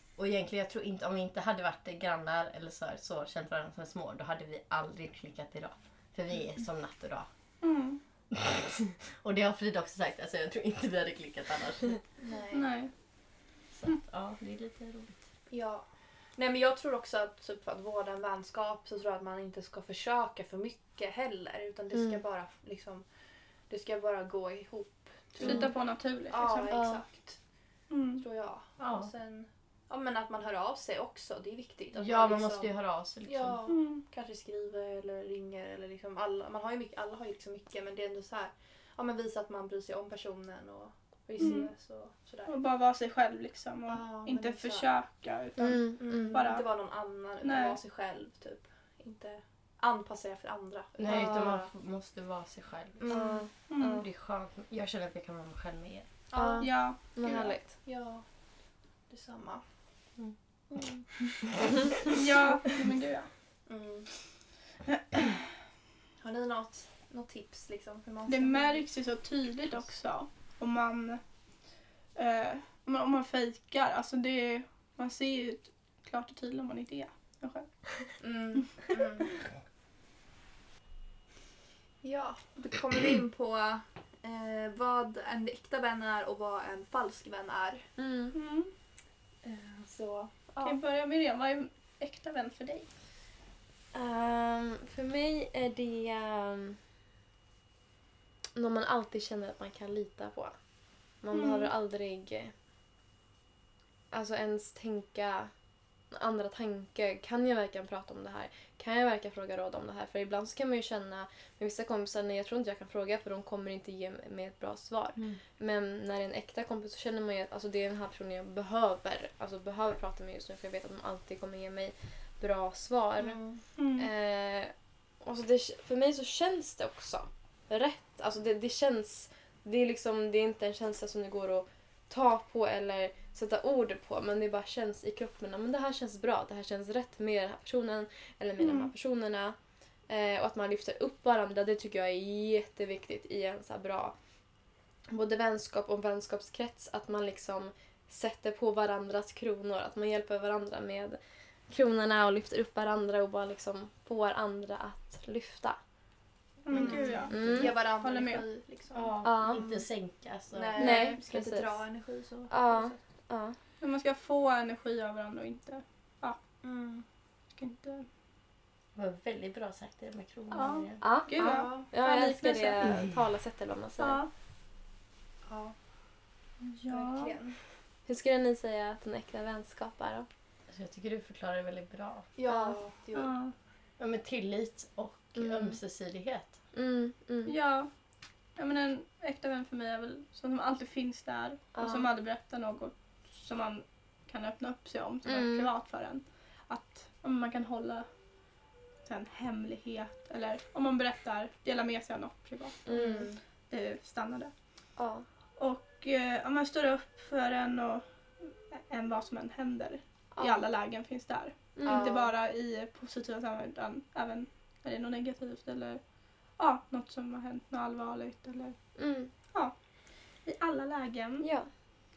Och egentligen, jag tror inte, om vi inte hade varit grannar eller så, här, så känt varandra som små, då hade vi aldrig klickat idag. För vi är som natt och dag. Mm. Och det har Frida också sagt, alltså jag tror inte vi hade klickat annars. Nej. Nej. Så att, ja, det är lite roligt. Ja. Nej men jag tror också att typ, för att vårda en vänskap så tror jag att man inte ska försöka för mycket heller. Utan det ska Mm. bara liksom, det ska bara gå ihop. tror jag. Flyta på naturligt Ja, liksom. exakt. Mm. Tror jag. Och Ja, sen, ja men att man hör av sig också, det är viktigt. Att ja man måste ju höra av sig liksom. Ja, Mm. kanske skriver eller ringer eller liksom alla, man har ju mycket, alla har ju liksom mycket men det är ändå så här, ja men visa att man bryr sig om personen och vi Mm. ses och sådär. Och bara vara sig själv liksom. Och Ja, men inte exakt. försöka utan Mm. Bara- Inte vara någon annan utan Nej. vara sig själv typ. Inte anpassa er för andra. Nej, utan man Ja. f- måste vara sig själv. Ja, Mm. Det är skönt. Jag känner att jag kan vara mig själv med er. Ja, Ja. men härligt. ja. Detsamma. Mm. Mm. Ja, men gud ja. Mm. Har ni något, något tips liksom? Hur man Det ska- märks ju så tydligt också om man, eh, om man, om man fejkar. Alltså det, man ser ju klart och tydligt om man inte är en själv. Mm. Mm. Ja, då kommer vi in på eh, vad en äkta vän är och vad en falsk vän är. Mm. Mm. Eh, så, Kan ja. jag börja med det? Vad är en äkta vän för dig? Ehm, för mig är det ehm, någon man alltid känner att man kan lita på. Man Mm. behöver aldrig eh, alltså ens tänka andra tankar. Kan jag verkligen prata om det här? Kan jag verkligen fråga råd om det här? För ibland så kan man ju känna med vissa kompisar, nej jag tror inte jag kan fråga för de kommer inte ge mig ett bra svar. Men när det är en äkta kompis så känner man ju att alltså, det är den här personen jag behöver, alltså, behöver prata med just nu för jag vet att de alltid kommer ge mig bra svar. Mm. Mm. Eh, och så det, för mig så känns det också rätt. Alltså det, det känns... Det är, liksom, det är inte en känsla som det går att ta på eller sätta ord på men det bara känns i kroppen. Men det här känns bra, det här känns rätt med den här personen eller med de här Mm. personerna. Eh, och att man lyfter upp varandra, det tycker jag är jätteviktigt i en så här bra både vänskap och vänskapskrets. Att man liksom sätter på varandras kronor, att man hjälper varandra med kronorna och lyfter upp varandra och bara liksom får andra att lyfta. Men gud ja. Mm. Ge varandra Håller med. energi. Liksom. Ja. Inte sänka. alltså. Så. Nej, Nej, vi ska inte precis. dra energi så. Ja. Ja. Men man ska få energi av varandra och inte... Mm. Ska inte Det var väldigt bra sagt det där med kronan. Ja. Ja. Gud ja. Ja. Ja, jag Ja, älskar det liknelse. talesättet eller vad man säger. ja. Ja, ja. verkligen. Hur skulle ni säga att en äkta vänskap är då? Så Alltså, jag tycker du förklarar det väldigt bra. Ja, det gjorde ja. Ja, men tillit och Mm. ömsesidighet. Mm, mm. Ja. ja men en äkta vän för mig är väl sån som alltid finns där Ja. och som aldrig berättar något som man kan öppna upp sig om som Mm. är privat för en. Att om man kan hålla en hemlighet eller om man berättar, dela med sig av något privat. Mm. Det stannar där. Ja. Och eh, om man står upp för en och en vad som än händer i alla lägen finns där. Mm. Inte bara i positiva sammanhang utan även när det är något negativt eller ja, något som har hänt, något allvarligt eller Mm. i alla lägen. Ja.